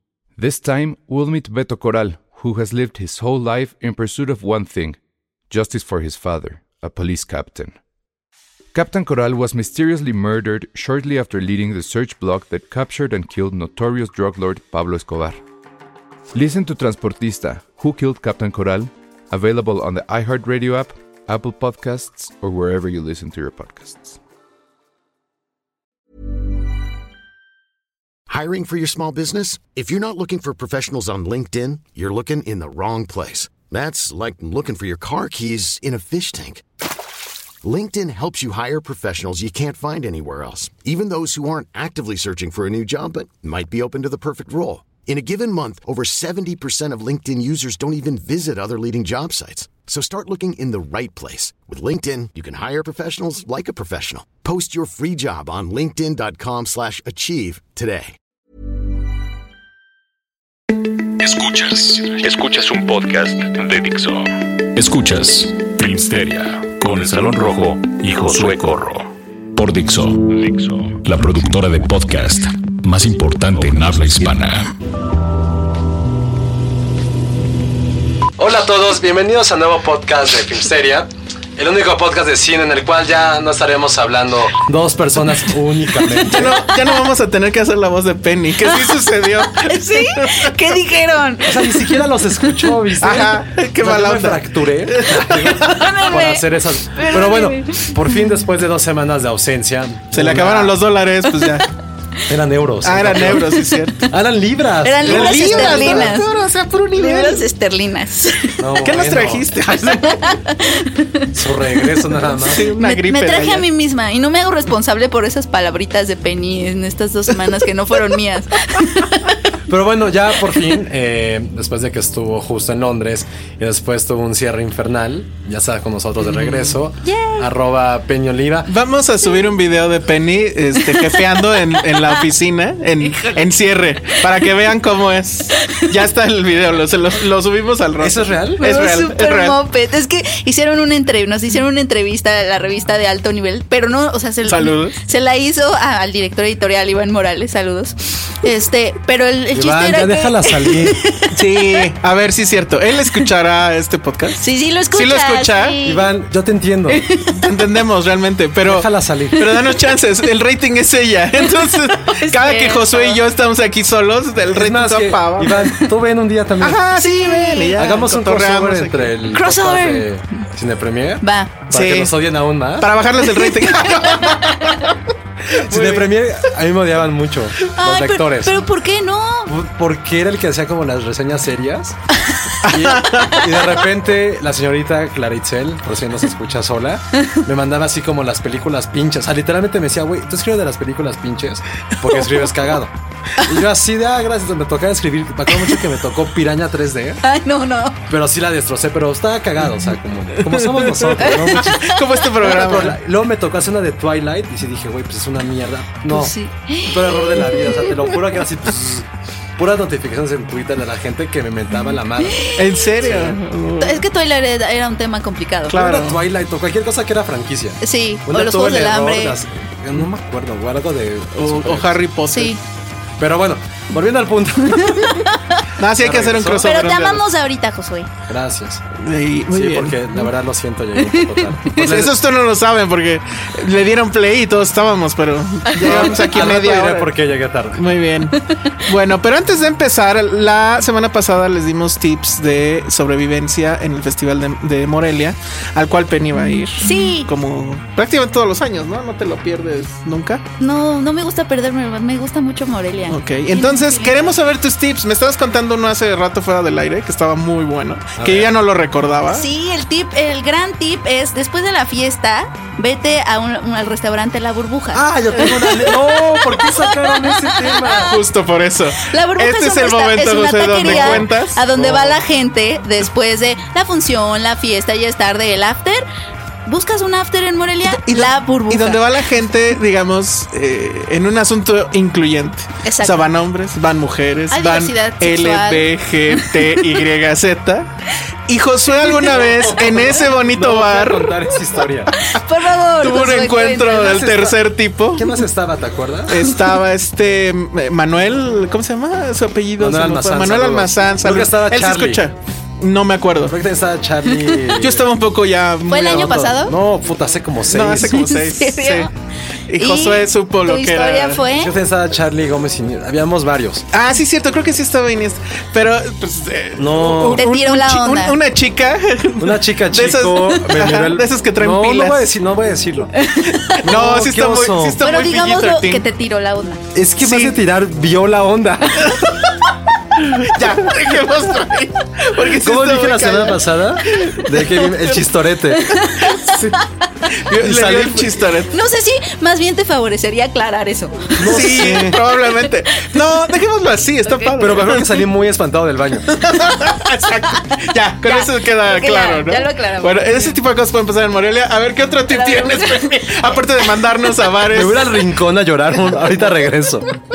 This time, we'll meet Beto Coral, who has lived his whole life in pursuit of one thing justice for his father, a police captain. Captain Coral was mysteriously murdered shortly after leading the search block that captured and killed notorious drug lord Pablo Escobar. Listen to Transportista, Who Killed Captain Coral, available on the iHeartRadio app, Apple Podcasts, or wherever you listen to your podcasts. Hiring for your small business? If you're not looking for professionals on LinkedIn, you're looking in the wrong place. That's like looking for your car keys in a fish tank. LinkedIn helps you hire professionals you can't find anywhere else, even those who aren't actively searching for a new job but might be open to the perfect role. In a given month, over 70% of LinkedIn users don't even visit other leading job sites. So start looking in the right place. With LinkedIn, you can hire professionals like a professional. Post your free job on linkedin.com slash achieve today. Escuchas, escuchas un podcast de Dixo. Escuchas Filmsteria con el Salón Rojo y Josué Corro. Por Dixo, Dixo, la productora de podcast más importante en habla hispana. Hola a todos, bienvenidos a un nuevo podcast de Filmsteria. El único podcast de cine en el cual ya no estaremos hablando dos personas únicamente. Ya no, ya no vamos a tener que hacer la voz de Penny, que sí sucedió. ¿Sí? ¿Qué dijeron? O sea, ni siquiera los escucho, ¿viste? Ajá, qué O sea, mala yo me onda. fracturé por hacer esas. Pero bueno, por fin después de dos semanas de ausencia. Se una- le acabaron los dólares, pues ya. Eran euros. Ah, eran euros, sí, cierto. Ah, eran libras. Eran libras esterlinas. doctor, o sea, por un Libras nivel. esterlinas. No, ¿Qué nos bueno, trajiste? Su regreso nada más. Sí, una me, gripe. me de traje allá. a mí misma y no me hago responsable por esas palabritas de Penny en estas dos semanas que no fueron mías. Pero bueno, ya por fin, eh, después de que estuvo justo en Londres y después tuvo un cierre infernal, ya está con nosotros Mm. de regreso. Arroba Peña Oliva. Vamos a subir un video de Penny este, jefeando en, en la oficina, en, en cierre, para que vean cómo es. Ya está el video, lo, se lo- lo subimos al rostro. ¿Eso es real? Es Pero real, es súper real. moped. Es que hicieron una entrevista, nos hicieron una entrevista a la revista de alto nivel, pero no, o sea, se, Saludos. se la hizo a- al director editorial Iván Morales, saludos. Este, pero el, el chiste Iván, era ya que- déjala salir. Sí, a ver si es cierto. ¿Él escuchará este podcast? Sí, sí lo escucha. ¿Sí lo escucha? sí. Iván, yo te entiendo. Te entendemos realmente, pero. Déjala salir. Pero danos chances. El rating es ella. Entonces, es cada que cierto. Josué y yo estamos aquí solos, el Es rating más se que- apava. Iván, tú ven un día también. Ajá, sí, ven. y ya, Hagamos un cotorreamos crossover aquí. entre el Crossover. podcast de Cine Premier. Va. Para Sí. que nos odien aún más. Para bajarles el rating. Cine Premier, a mí me odiaban mucho Ay, los pero- lectores. pero ¿por qué no? porque Pues, era el que hacía como las reseñas serias. Y, y de repente la señorita Claritzel, recién nos escucha sola, me mandaba así como las películas pinches. O sea, literalmente me decía, güey, tú escribes de las películas pinches porque escribes cagado. Y yo así de, ah, gracias, me tocaba escribir. Me acuerdo mucho que me tocó Piraña 3D, Ay, no, no. pero sí la destrocé, pero estaba cagado, o sea, como, como somos nosotros, ¿no? Muy chis- ¿Cómo es tu Pero la- programa? luego me tocó hacer una de Twilight y sí dije, güey, pues es una mierda. No, Pues sí. todo error de la vida. O sea, te lo juro que era así. pss, puras notificaciones en Twitter de la gente que me mentaba la madre. ¿En serio? Es que Twilight era era un tema complicado. Claro. Era Twilight o cualquier cosa que era franquicia. Sí, o Una los tuvo Juegos el del error Hambre. de hacer- no me acuerdo, o algo de. O, o Harry Potter. Sí, Pero bueno, volviendo al punto. No, sí hay que hacer un crossover. pero te un día. amamos ahorita, Josué. Gracias. Sí, muy sí, bien. porque la verdad lo siento, llegué un poco tarde. Pues, Eso ustedes no lo saben porque le dieron play y todos estábamos, pero llegamos aquí al rato media diré hora. por qué llegué tarde. Muy bien. Bueno, pero antes de empezar, la semana pasada les dimos tips de sobrevivencia en el Festival de, de Morelia, al cual Penny va a ir. Sí. Como prácticamente todos los años, ¿no? No te lo pierdes nunca. No, no me gusta perderme, me gusta mucho Morelia. Ok, entonces queremos saber tus tips. Me estabas contando uno hace rato fuera del aire que estaba muy bueno, que yo ya no lo recordaba. Sí, el tip, el gran tip es después de la fiesta, vete a un, un- al restaurante La Burbuja. Ah, yo tengo una. le- No, ¿por qué sacaron ese tema? Justo por eso. La burbuja este es un el resta- momento, es una José, donde taquería cuentas. A donde va la gente después de la función, la fiesta y es tarde, el after. buscas un after en Morelia, Y do- la burbuja. Y donde va la gente, digamos, eh, en un asunto incluyente. Exacto. O sea, van hombres, van mujeres, Hay van diversidad L, sexual. B, G, T, Y, Z. Y Josué alguna vez en ese bonito No voy a bar contar esa historia. Por favor. tuvo un Josué, encuentro cuéntanos. del tercer tipo. ¿Qué más estaba? ¿Te Eh. acuerdas? Estaba este eh, Manuel, ¿cómo se llama su apellido? Manuel Se me fue. Almazán, Manuel saludos. Almazán. Creo que estaba Él se Charlie. escucha. No me acuerdo. Creo que estaba Charlie. Yo estaba un poco ya. muy el año adulto. pasado? No, puta, hace como seis. No, hace como seis. serio? sí. Y Josué supo lo tu que era. historia fue. Creo que estaba Charlie Gómez y habíamos varios. Ah, sí, cierto, creo que sí estaba Inés. Pero, pues. eh, No. Te tiró la chi- un- onda. una chica. Una chica De esas- chico me miró Ajá, el- de esas que traen no, pilas. No, voy a decir, no voy a decirlo. No, No, sí Oh, qué está muy. oso. Sí está Pero muy digamos lo PG-13. que te tiró la onda. Es que Sí. más de tirar vio la onda. Ya, dejémoslo ahí. Porque sí ¿Cómo está dije muy la semana cagado. pasada? De que vi- el chistorete. Yo- Le Salí- dio el chistoret. No sé si más bien te favorecería aclarar eso. sí, probablemente. No, dejémoslo así, está padre. Pero me acuerdo que salí muy espantado del baño. Exacto. Ya, con Ya, eso queda creo que claro, ya, ¿no? ya lo aclaramos. Bueno, ese tipo de cosas pueden pasar en Morelia. A ver, ¿qué otro tip Pero- tienes, Penny? Aparte de mandarnos a bares. Me voy al rincón a llorar. un- Ahorita regreso.